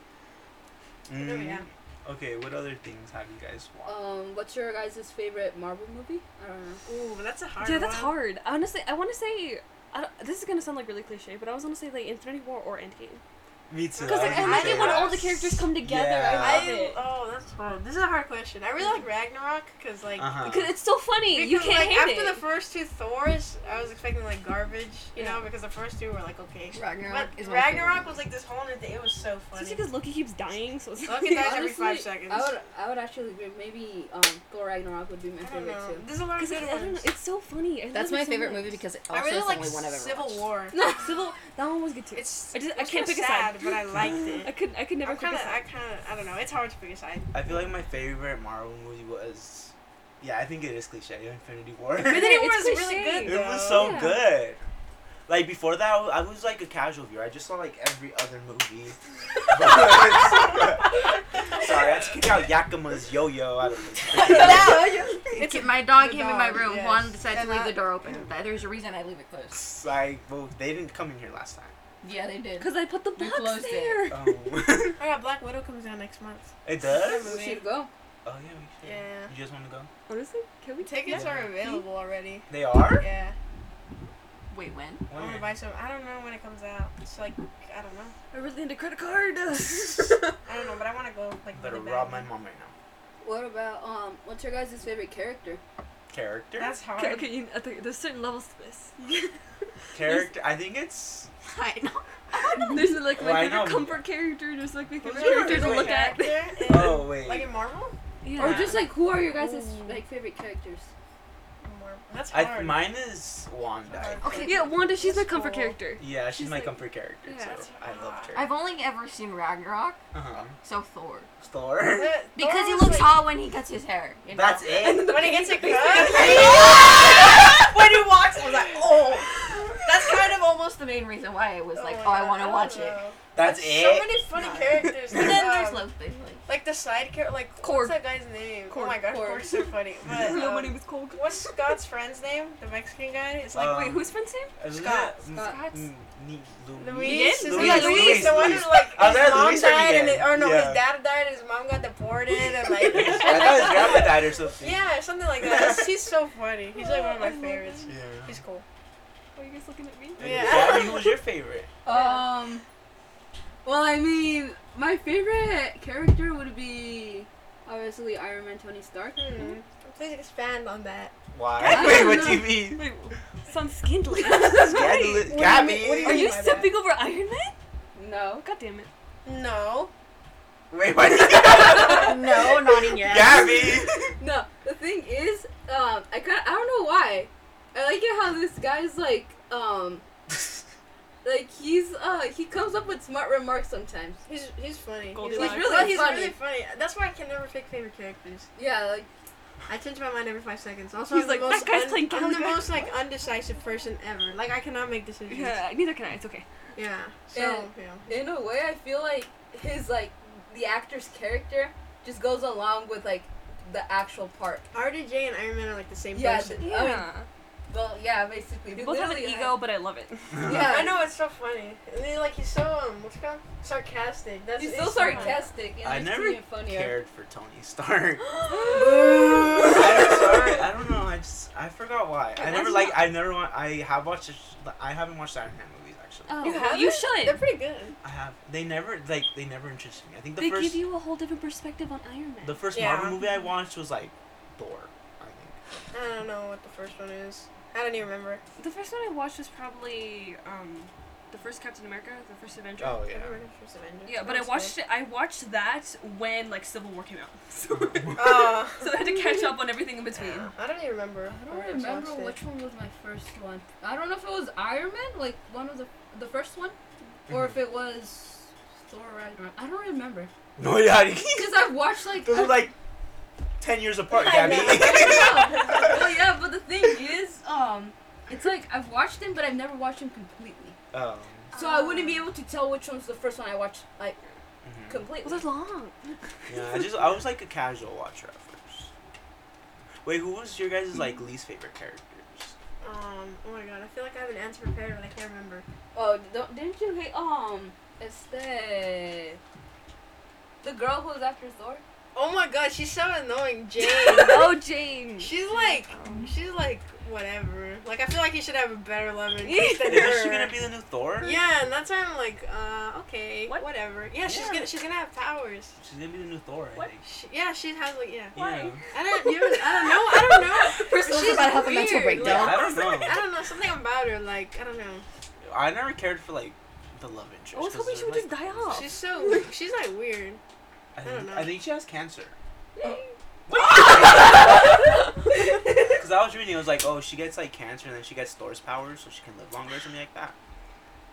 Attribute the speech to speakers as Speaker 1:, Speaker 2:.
Speaker 1: Mm.
Speaker 2: yeah.
Speaker 1: Okay, what other things have you guys watched?
Speaker 3: um, what's your guys' favorite Marvel movie? I don't know.
Speaker 2: Ooh, but that's a hard.
Speaker 4: Yeah, that's
Speaker 2: one.
Speaker 4: hard. Honestly, I want to say. I don't, this is gonna sound like really cliche, but I was gonna say like Infinity War or Endgame.
Speaker 1: Me too.
Speaker 4: Because
Speaker 1: I
Speaker 4: like,
Speaker 1: was
Speaker 4: I
Speaker 1: gonna
Speaker 4: like
Speaker 1: say
Speaker 4: it when
Speaker 1: that.
Speaker 4: all the characters come together. I
Speaker 1: Yeah.
Speaker 4: love
Speaker 2: I
Speaker 4: it.
Speaker 2: oh that's hard. This is a hard question. I really like Ragnarok because like
Speaker 5: Uh,
Speaker 1: Uh-huh.
Speaker 4: Because it's so funny.
Speaker 2: because,
Speaker 4: you can't
Speaker 2: like,
Speaker 4: hate
Speaker 2: after
Speaker 4: it.
Speaker 2: the first two Thors, I was expecting like garbage, you
Speaker 4: Yeah.
Speaker 2: know, because the first two were like okay.
Speaker 5: Ragnarok
Speaker 2: But
Speaker 5: is my
Speaker 2: Ragnarok was like this whole new thing. It was so funny.
Speaker 4: Especially because Loki keeps dying, so it's
Speaker 2: Loki dies every five
Speaker 3: Honestly,
Speaker 2: seconds.
Speaker 3: I would, I would actually agree. Maybe um, Thor Ragnarok would be my
Speaker 2: I don't
Speaker 3: favorite
Speaker 2: know.
Speaker 3: too.
Speaker 2: There's a lot of
Speaker 4: Because
Speaker 2: good
Speaker 4: I don't know,
Speaker 2: ones.
Speaker 4: it's so funny. I love
Speaker 5: That's
Speaker 4: it
Speaker 5: my
Speaker 4: so
Speaker 5: favorite
Speaker 4: much.
Speaker 5: movie because it also
Speaker 2: I really
Speaker 5: is
Speaker 2: like
Speaker 5: the only one I've ever
Speaker 2: Civil
Speaker 5: watched.
Speaker 2: War.
Speaker 4: Civil. That one was good too.
Speaker 2: It's
Speaker 4: I just
Speaker 2: it
Speaker 4: I
Speaker 2: was
Speaker 4: can't
Speaker 2: kinda
Speaker 4: pick a
Speaker 2: sad,
Speaker 4: side.
Speaker 2: but I liked
Speaker 4: I
Speaker 2: it.
Speaker 4: could I could never
Speaker 2: I'm
Speaker 4: pick
Speaker 2: kind
Speaker 4: a
Speaker 2: of I
Speaker 4: side.
Speaker 2: kind of I don't know. It's hard to pick a side.
Speaker 1: I feel like my favorite Marvel movie was, yeah, I think it is cliche, Infinity War.
Speaker 4: Infinity
Speaker 2: Infinity
Speaker 4: it's
Speaker 2: War is really
Speaker 4: cliche.
Speaker 2: good.
Speaker 1: It was
Speaker 2: though.
Speaker 1: so
Speaker 4: Yeah.
Speaker 1: good. Like before that, I wa- I was like a casual viewer. I just saw like every other movie. Sorry, I had to kick out Yakima's yo-yo out of this.
Speaker 5: It's my dog
Speaker 2: The
Speaker 5: came in my
Speaker 2: dog,
Speaker 5: room.
Speaker 2: yes.
Speaker 5: Juan decided
Speaker 2: And
Speaker 5: to leave the
Speaker 2: that-
Speaker 5: door open. But There's a reason I leave it closed.
Speaker 1: It's like, well, they didn't come in here last time.
Speaker 5: Yeah, they did.
Speaker 4: Because I put the box
Speaker 5: closed it.
Speaker 4: there.
Speaker 1: Oh,
Speaker 2: Oh yeah, Black Widow comes out next month.
Speaker 1: it
Speaker 2: That
Speaker 1: does.
Speaker 3: We
Speaker 2: movie.
Speaker 3: should go.
Speaker 1: Oh yeah, we should.
Speaker 2: Yeah.
Speaker 1: You just want to go?
Speaker 4: Honestly, can we take
Speaker 2: Tickets
Speaker 1: Yeah.
Speaker 2: are available already.
Speaker 1: They are.
Speaker 2: Yeah.
Speaker 5: Wait, when?
Speaker 2: I want to
Speaker 1: When?
Speaker 2: buy some. I don't know when it comes out. It's like I don't know.
Speaker 4: I really need a credit card.
Speaker 2: I don't know, but I want to go like.
Speaker 1: Better
Speaker 2: really bad.
Speaker 1: rob my mom right now.
Speaker 3: What about um? What's your guys' favorite character?
Speaker 1: Character.
Speaker 2: That's hard.
Speaker 4: okay, okay. You, uh, I think there's certain levels to this.
Speaker 1: Character. I think it's.
Speaker 2: I know.
Speaker 4: There's like my
Speaker 1: Well, I
Speaker 4: favorite
Speaker 1: know.
Speaker 4: comfort character, just like my favorite
Speaker 1: your
Speaker 4: character to
Speaker 1: favorite
Speaker 4: look at.
Speaker 2: Character in-
Speaker 1: Oh wait.
Speaker 2: Like in Marvel?
Speaker 4: Yeah.
Speaker 3: Or just like, who are your guys'
Speaker 4: Ooh.
Speaker 3: like favorite characters?
Speaker 2: Marvel. That's
Speaker 1: I
Speaker 2: hard.
Speaker 1: th- mine is Wanda. I
Speaker 2: Okay.
Speaker 1: think.
Speaker 4: yeah, Wanda. She's my
Speaker 2: That's
Speaker 4: comfort
Speaker 2: cool.
Speaker 4: character.
Speaker 1: Yeah, she's,
Speaker 4: She's
Speaker 1: my
Speaker 4: like-
Speaker 1: comfort character,
Speaker 4: yeah.
Speaker 1: so I loved her.
Speaker 5: I've only ever seen Ragnarok,
Speaker 1: uh-huh.
Speaker 5: so Thor.
Speaker 1: Thor.
Speaker 2: Uh,
Speaker 5: Because he
Speaker 2: Thor was,
Speaker 5: looks
Speaker 2: like-
Speaker 5: hot when he cuts his hair. You know?
Speaker 1: That's it.
Speaker 2: When he gets a cut,
Speaker 5: when he walks, I was like, oh. That's kind of almost the main reason why I was like, oh, I
Speaker 2: yeah,
Speaker 5: want to
Speaker 2: don't
Speaker 5: watch it.
Speaker 2: know.
Speaker 1: That's
Speaker 2: There's So
Speaker 1: it.
Speaker 2: many funny
Speaker 1: Nah.
Speaker 2: characters.
Speaker 5: But then there's
Speaker 2: um,
Speaker 5: Loki. Like,
Speaker 2: Like the side character, like what's
Speaker 4: Korg.
Speaker 2: that guy's name?
Speaker 3: Korg,
Speaker 2: Oh my gosh,
Speaker 3: Korg.
Speaker 2: Korg's so funny. But,
Speaker 4: Hello, my
Speaker 2: um,
Speaker 4: name is Cold.
Speaker 2: what's Scott's friend's name? The Mexican guy. It's like
Speaker 1: Um,
Speaker 4: Wait, who's friend's name?
Speaker 1: Isn't
Speaker 2: Scott-
Speaker 1: that-
Speaker 3: Scott.
Speaker 1: Mm, Ni- Lu-
Speaker 2: Luis.
Speaker 4: Miguel?
Speaker 2: Is it
Speaker 4: Yeah,
Speaker 2: Luis,
Speaker 4: Luis,
Speaker 2: the one
Speaker 1: Luis.
Speaker 2: who like
Speaker 1: I was
Speaker 2: his
Speaker 1: like,
Speaker 2: mom
Speaker 1: Luis or
Speaker 2: died and it,
Speaker 1: Miguel?
Speaker 2: or no,
Speaker 1: Yeah.
Speaker 2: his dad died and his mom got deported and like
Speaker 1: I thought his grandma died or something.
Speaker 2: Yeah, something like that. It's- He's so funny. He's like one of my favorites.
Speaker 1: Yeah.
Speaker 2: He's cool.
Speaker 4: Are you guys looking at me?
Speaker 1: And
Speaker 2: Yeah.
Speaker 1: Gabby, who was your favorite?
Speaker 3: Um. Well, I mean, my favorite character would be obviously Iron Man Tony Stark.
Speaker 2: Hmm. Please expand on that.
Speaker 1: Why?
Speaker 3: don't
Speaker 1: Wait, what
Speaker 3: know.
Speaker 1: do you mean?
Speaker 4: Wait, sounds scandalous.
Speaker 1: Scandalous.
Speaker 2: What do you mean- what do
Speaker 1: Gabby.
Speaker 4: Are you
Speaker 2: My bad.
Speaker 4: stepping over Iron Man?
Speaker 3: No.
Speaker 4: God damn it.
Speaker 2: No.
Speaker 1: Wait, what?
Speaker 5: no, not in your
Speaker 1: Gabby.
Speaker 3: No. The thing is, um, I kind I don't know why. I like it how this guy's like, um, like he's uh he comes up with smart remarks sometimes.
Speaker 2: He's he's funny. He's,
Speaker 4: Goldilocks.
Speaker 2: like,
Speaker 4: He's
Speaker 3: really
Speaker 2: well, he's
Speaker 3: funny.
Speaker 2: really funny. That's why I can never pick favorite characters.
Speaker 3: Yeah. Like
Speaker 2: I change my mind every five seconds. Also,
Speaker 4: He's
Speaker 2: I'm
Speaker 4: like,
Speaker 2: the
Speaker 4: "That
Speaker 2: most
Speaker 4: guy's
Speaker 2: un-
Speaker 4: playing
Speaker 2: I'm the
Speaker 4: Candy Crush."
Speaker 2: most like undecisive person ever. Like I cannot make decisions. Yeah.
Speaker 4: Yeah, neither can I. It's okay.
Speaker 2: So
Speaker 3: And-
Speaker 2: yeah.
Speaker 3: in a way, I feel like his like the actor's character just goes along with like the actual part.
Speaker 2: RDJ and Iron Man are like the same
Speaker 3: Yeah,
Speaker 2: person.
Speaker 5: Oh,
Speaker 3: th- Well, yeah, basically.
Speaker 4: We both have an
Speaker 3: Literally, I-
Speaker 4: ego, but I love it.
Speaker 3: Yeah.
Speaker 2: I know it's so funny. And then, like he's so um, what's it called? Sarcastic. That's
Speaker 3: He's
Speaker 2: it's
Speaker 3: so sarcastic. And
Speaker 1: I
Speaker 3: it's
Speaker 1: never
Speaker 3: even funnier.
Speaker 1: cared for Tony Stark.
Speaker 2: Boo.
Speaker 1: I'm sorry. I don't know. I just I forgot why. I never
Speaker 4: That's
Speaker 1: like. I never want. I have watched. the sh- I haven't watched Iron Man movies actually.
Speaker 4: Oh,
Speaker 2: You
Speaker 4: well,
Speaker 2: haven't?
Speaker 4: you
Speaker 2: They're
Speaker 4: should.
Speaker 2: pretty good.
Speaker 1: I have. They never like. They never interested me. I think the
Speaker 4: They
Speaker 1: first
Speaker 4: give you a whole different perspective on Iron Man.
Speaker 1: the first
Speaker 2: Yeah.
Speaker 1: Marvel movie I watched was like Thor. I think.
Speaker 2: I don't know what the first one is. I don't even remember.
Speaker 4: The first one I watched was probably um, the first Captain America, the first Avenger.
Speaker 1: Oh
Speaker 2: I
Speaker 1: yeah.
Speaker 2: remember the first Avengers.
Speaker 4: Yeah, but I
Speaker 2: That was
Speaker 4: watched it. I watched that when like Civil War came out, so,
Speaker 2: good. Oh.
Speaker 4: so I had to catch up on everything in between.
Speaker 2: I don't even remember.
Speaker 3: I don't
Speaker 2: where
Speaker 3: remember
Speaker 2: watched it.
Speaker 3: which one was my first one. I don't know if it was Iron Man, like one of the the first one,
Speaker 1: Mm-hmm.
Speaker 3: or if it was Thor Ragnarok. I don't remember
Speaker 1: No, yeah.
Speaker 3: because I've watched like.
Speaker 1: Those
Speaker 3: I-
Speaker 1: are like ten years apart,
Speaker 2: I
Speaker 1: Gabby.
Speaker 3: I don't know. well, yeah, but the thing is, um, it's like I've watched them, but I've never watched them completely.
Speaker 1: um,
Speaker 3: So I wouldn't be able to tell which one's the first one I watched like
Speaker 1: mhm.
Speaker 4: Well,
Speaker 3: completely.
Speaker 4: they're long.
Speaker 1: Yeah, I just I was like a casual watcher at first. Wait, who was your guys' like least favorite characters?
Speaker 2: Um. Oh my god. I feel like I have an answer prepared, but I can't remember.
Speaker 3: Oh, don't, didn't you hate um, it's the the girl who was after Thor?
Speaker 2: Oh my god. She's so annoying, Jane.
Speaker 4: oh, Jane.
Speaker 2: she's like, she's like whatever. Like I feel like you should have a better love interest than
Speaker 1: Is
Speaker 2: her.
Speaker 1: she gonna be the new Thor?
Speaker 2: yeah, and that's why I'm like, uh, okay,
Speaker 4: What?
Speaker 2: whatever. Yeah, she's
Speaker 4: Yeah.
Speaker 2: gonna she's gonna have powers.
Speaker 1: She's gonna be the new Thor, I
Speaker 4: What?
Speaker 1: think.
Speaker 2: She, yeah, she has like yeah.
Speaker 4: Why?
Speaker 2: I don't you, I don't know. I don't know.
Speaker 5: First one's
Speaker 2: She's
Speaker 5: about to have a
Speaker 2: weird,
Speaker 5: mental
Speaker 2: like-
Speaker 1: Yeah,
Speaker 5: breakdown.
Speaker 1: I don't know.
Speaker 2: I don't know something about her. Like I don't know.
Speaker 1: I never cared for like the love interest.
Speaker 4: I was
Speaker 1: 'cause
Speaker 4: hoping she
Speaker 1: they're,
Speaker 4: would just
Speaker 1: like-
Speaker 4: die off.
Speaker 2: She's so she's like weird.
Speaker 1: I
Speaker 2: don't
Speaker 1: think,
Speaker 2: know.
Speaker 1: I think she has cancer. Oh.
Speaker 2: I
Speaker 1: Cause I was reading, it was like, oh, she gets like cancer and then she gets Thor's powers, so she can live longer or something like that.